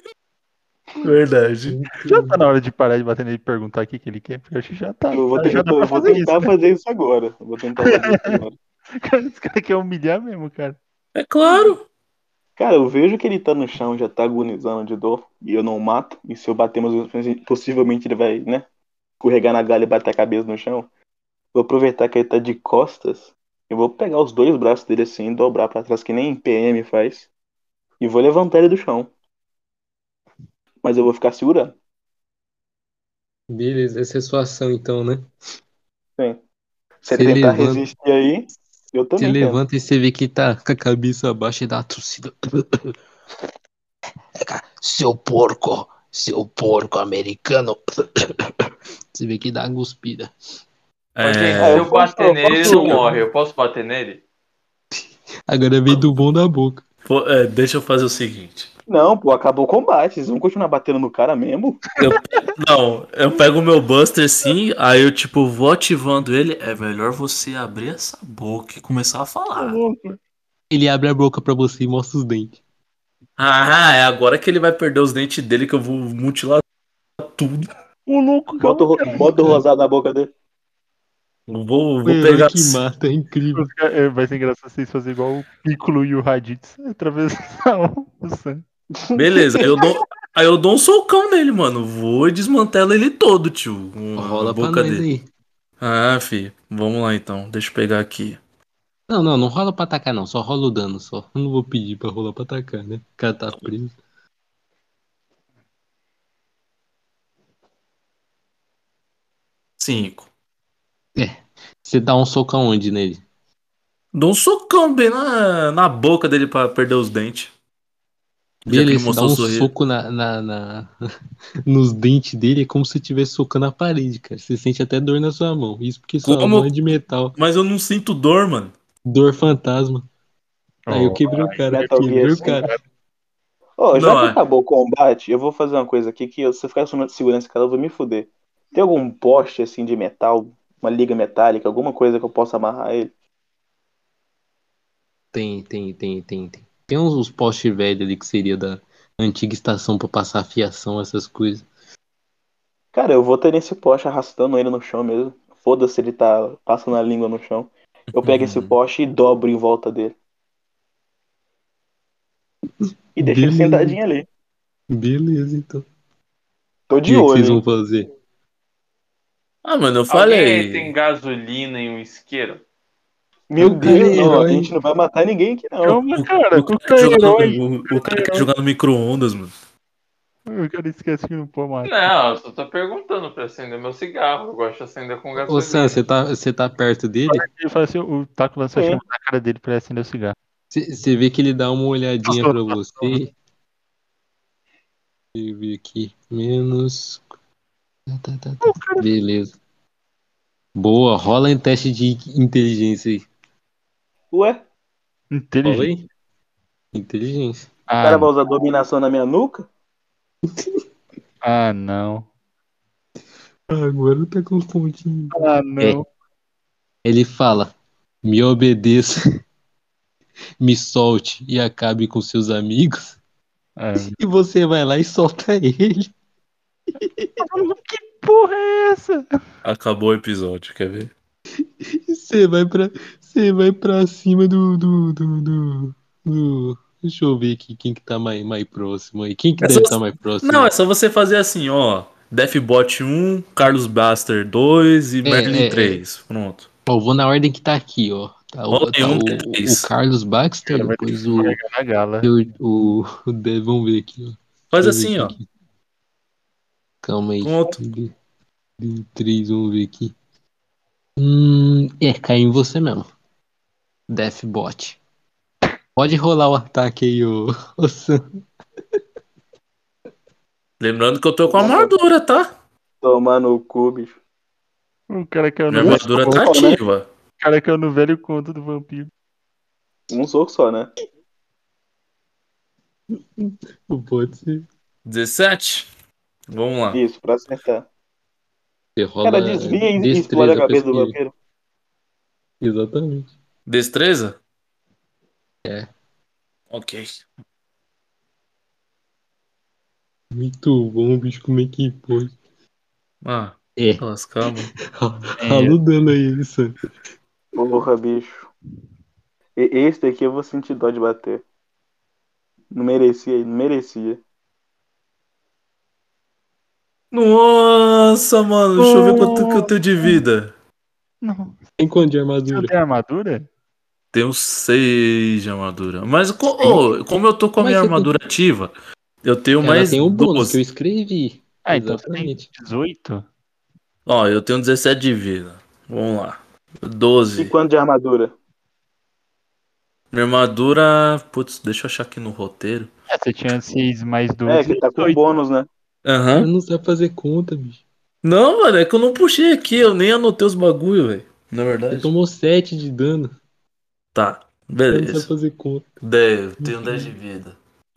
Verdade. Já tá na hora de parar de bater nele e perguntar o que, que ele quer, porque eu acho que já um tá. Eu vou, tentar, já dá pra eu vou fazer tentar fazer isso agora. Eu vou tentar fazer isso agora. isso. Cara, Esse cara quer humilhar mesmo, cara. É claro. Cara, eu vejo que ele tá no chão, já tá agonizando de dor, e eu não mato. E se eu bater mais uma vez, possivelmente ele vai, né? Escorregar na galha e bater a cabeça no chão. Vou aproveitar que ele tá de costas. Eu vou pegar os dois braços dele assim, dobrar pra trás, que nem PM faz. E vou levantar ele do chão. Mas eu vou ficar segurando. Beleza, essa é a sua ação então, né? Se Se ele tentar levanta. resistir aí, eu Você também. tento. levanta e você vê que ele tá com a cabeça baixa e dá uma tossida. Seu porco, seu porco americano. Você vê que dá uma cuspida. Mas, gente, É, Ah, se eu eu posso- bater eu nele, ele posso- não morre. Eu posso bater nele? Agora vem do bom da boca. pô, é, deixa eu fazer o seguinte. Não, pô, acabou o combate. Vocês vão continuar batendo no cara mesmo? Não, eu pego o meu Buster sim, aí eu tipo vou ativando ele. É melhor você abrir essa boca e começar a Tá falar. Ele abre a boca pra você e mostra os dentes. Ah, é agora que ele vai perder os dentes dele que eu vou mutilar tudo. Um O louco Bota o, ro- bota o rosado na boca dele. Eu Vou, O vou herói pegar. que mata, é incrível. Os cara- é, Vai ser engraçado vocês fazerem igual o Piccolo e o Raditz atravessar um o o sangue. Beleza, aí eu dou, aí eu dou um socão nele, mano. Vou e desmantelo ele todo, tio. Com a Rola pra boca nós dele. aí. Ah, fi, vamos lá então. Deixa eu pegar aqui. Não, não, não rola pra atacar não, só rola o dano só. Eu não vou pedir pra rolar pra atacar, né? O cara tá preso. Cinco. Você dá um soco aonde nele? Dou um socão bem na, na boca dele pra perder os dentes. Já que ele Beleza, dá mostrou um o sorriso. soco na, na- na- nos dentes dele, é como se você estivesse socando a parede, cara. Você sente até dor na sua mão. Isso porque sua Como? mão é de metal. Mas eu não sinto dor, mano. Dor fantasma. Aí eu quebrei o cara, Oh, Metal Gear quebrei o cinco. cara. Ó, já Não, que é. acabou o combate, eu vou fazer uma coisa aqui que eu- se eu ficar segurando esse cara, eu vou me fuder. Tem algum poste assim de metal, uma liga metálica, alguma coisa que eu possa amarrar ele? Tem, tem, tem, tem, tem. Tem uns, uns postes velhos ali que seria da antiga estação pra passar fiação, essas coisas. Cara, eu vou ter nesse poste arrastando ele no chão mesmo. Foda-se se ele tá passando a língua no chão. Eu pego esse Uhum. poste e dobro em volta dele. E deixo ele Beleza. sentadinho ali. Beleza, então. Tô e Tá de aí, o que olho. vocês hein? vão fazer? Ah, mano, eu Alguém falei. aí tem gasolina e um isqueiro? Meu Eu Deus, quero não, a herói. gente não vai matar ninguém aqui não. Calma, O, É cara. o Tu cara é herói. jogando, o, o cara tá herói. jogando micro-ondas, mano. O cara esquece que não pode mais. Não, eu só tô perguntando pra acender meu cigarro. Eu gosto de acender com gasolina. Ô, Sam, você tá, você tá perto dele? Ele fala assim, o Taco lança a Sim. chama na cara dele pra ele acender o cigarro. Você você vê que ele dá uma olhadinha pra você. Deixa eu ver aqui. Menos. Tá, tá, tá, tá. Beleza. Boa, rola em teste de inteligência aí. Ué, Rola Inteligente. aí. Inteligência. o Ah, cara vai usar dominação na minha nuca? ah, não. Agora tá com pontinho. Ah, não. Ele fala: me obedeça, me solte e acabe com seus amigos. Ah, E você vai lá e solta ele. porra é essa? Acabou o episódio, quer ver? E você vai pra, você vai pra cima do, do, do, do, do- Deixa eu ver aqui quem que tá mais, mais próximo aí. Quem que Essa deve você- estar mais próximo? Não, é só você fazer assim, ó. Defbot 1, Carlos Blaster 2 e Merlin é, é. 3. Pronto. Ó, eu vou na ordem que tá aqui, ó. Tá, o, Ordem tá um, o- dois, três. o Carlos Baxter, é Cara, vai depois o, Pega é na gala. o, o Dev, vamos ver aqui, ó. Faz Deixa eu ver assim, ó. aqui. Calma aí. Pronto. De- de Três, vamos ver aqui. Hum, é, caiu em você mesmo. Deathbot. Pode rolar o ataque aí, ô, ô Sam. Lembrando que eu tô com a armadura, tá? Tomar no cu, bicho. O cara que é o Minha no... Mas- armadura tá Bom, né? ativa. o cara que é o no velho conto do vampiro. Um soco só, né? Pode ser. 17. Vamos lá. Isso, pra acertar. Você O rola cara desvia e destreza explode a pra cabeça do esquivar. vampiro. Exatamente. Destreza? É. Ok. Muito bom, bicho, como é que pode? Ah, É. elas calma. Aludando Tá aí, Sam. Porra, bicho. E- esse daqui eu vou sentir dó de bater. Não merecia, não merecia. Nossa, mano. Deixa eu ver quanto que eu tenho de vida. Não. Tem quanto de Você não armadura? tem armadura? Tenho 6 de armadura. Mas co- ô, como eu tô com a Mas minha você tem- armadura ativa, eu tenho Ela mais tem o bônus que eu 12. escrevi. Ah, então você tem Exatamente. 18? Ó, eu tenho 17 de vida. Vamos lá. 12. E quanto de armadura? Minha armadura. Putz, deixa eu achar aqui no roteiro. É, você tinha 6 mais 12. É, que tá com 18. bônus, né? Aham. Eu não sei fazer conta, bicho. Não, mano, é que eu não puxei aqui. Eu nem anotei os bagulho, velho. Na Você verdade. tomou 7 de dano. Tá, Eu não sei beleza. fazer conta. Dez, eu tenho 10 de vida.